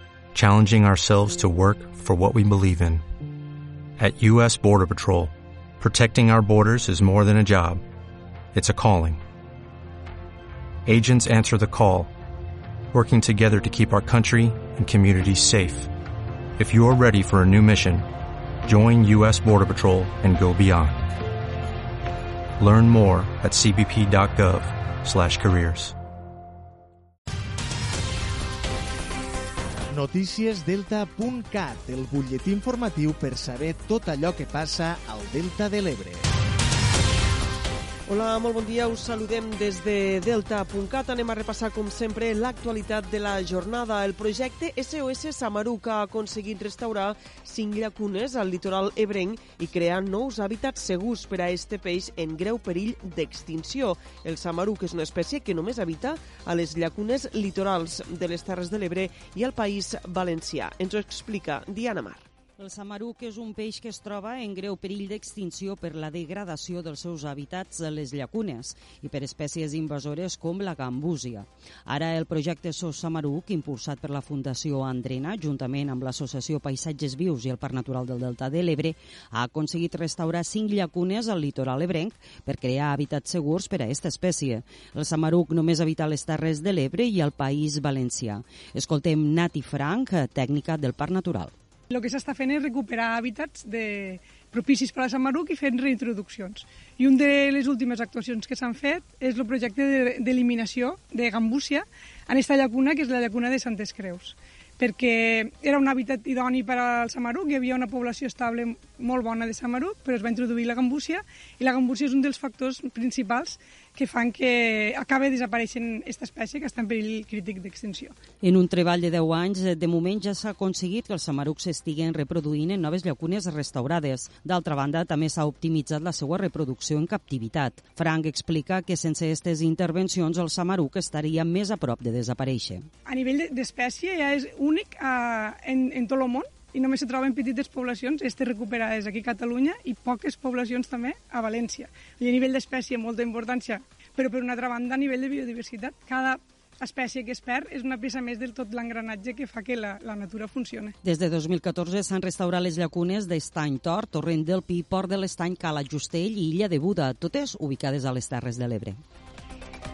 challenging ourselves to work for what we believe in. At U.S. Border Patrol, protecting our borders is more than a job, it's a calling. Agents answer the call, working together to keep our country and communities safe. If you're ready for a new mission, join U.S. Border Patrol and go beyond. Learn more at cbp.gov/careers. Noticiesdelta.cat, el butlletí informatiu per saber tot allò que passa al Delta de l'Ebre. Hola, molt bon dia. Us saludem des de Delta.cat. Anem a repassar, com sempre, l'actualitat de la jornada. El projecte SOS Samaruc ha aconseguit restaurar cinc llacunes al litoral ebrenc i crear nous hàbitats segurs per a este peix en greu perill d'extinció. El samaruc és una espècie que només habita a les llacunes litorals de les Terres de l'Ebre i al País Valencià. Ens ho explica Diana Mar. El samaruc és un peix que es troba en greu perill d'extinció per la degradació dels seus hàbitats a les llacunes i per espècies invasores com la gambúsia. Ara el projecte SOS Samaruc, impulsat per la Fundació Andrena, juntament amb l'Associació Paisatges Vius i el Parc Natural del Delta de l'Ebre, ha aconseguit restaurar cinc llacunes al litoral ebrenc per crear hàbitats segurs per a aquesta espècie. El samaruc només habita les Terres de l'Ebre i al País Valencià. Escoltem Nati Frank, tècnica del Parc Natural. El que s'està fent és recuperar hàbitats de, propicis per a Sant Maruc i fent reintroduccions. I una de les últimes actuacions que s'han fet és el projecte d'eliminació de, gambúcia en aquesta llacuna, que és la llacuna de Santes Creus perquè era un hàbitat idoni per al samaruc, hi havia una població estable molt bona de samaruc, però es va introduir la gambúcia, i la gambúcia és un dels factors principals que fan que acabe desapareixent aquesta espècie que està en perill crític d'extinció. En un treball de 10 anys, de moment ja s'ha aconseguit que els samarucs s'estiguen reproduint en noves llacunes restaurades. D'altra banda, també s'ha optimitzat la seva reproducció en captivitat. Frank explica que sense aquestes intervencions el samaruc estaria més a prop de desaparèixer. A nivell d'espècie ja és únic eh, en, en tot el món i només se troben petites poblacions, este recuperades aquí a Catalunya i poques poblacions també a València. I a nivell d'espècie molta importància, però per una altra banda a nivell de biodiversitat, cada espècie que es perd és una peça més del tot l'engranatge que fa que la, la natura funcione. Des de 2014 s'han restaurat les llacunes d'Estany Tor, Torrent del Pi, Port de l'Estany, Cala Justell i Illa de Buda, totes ubicades a les Terres de l'Ebre.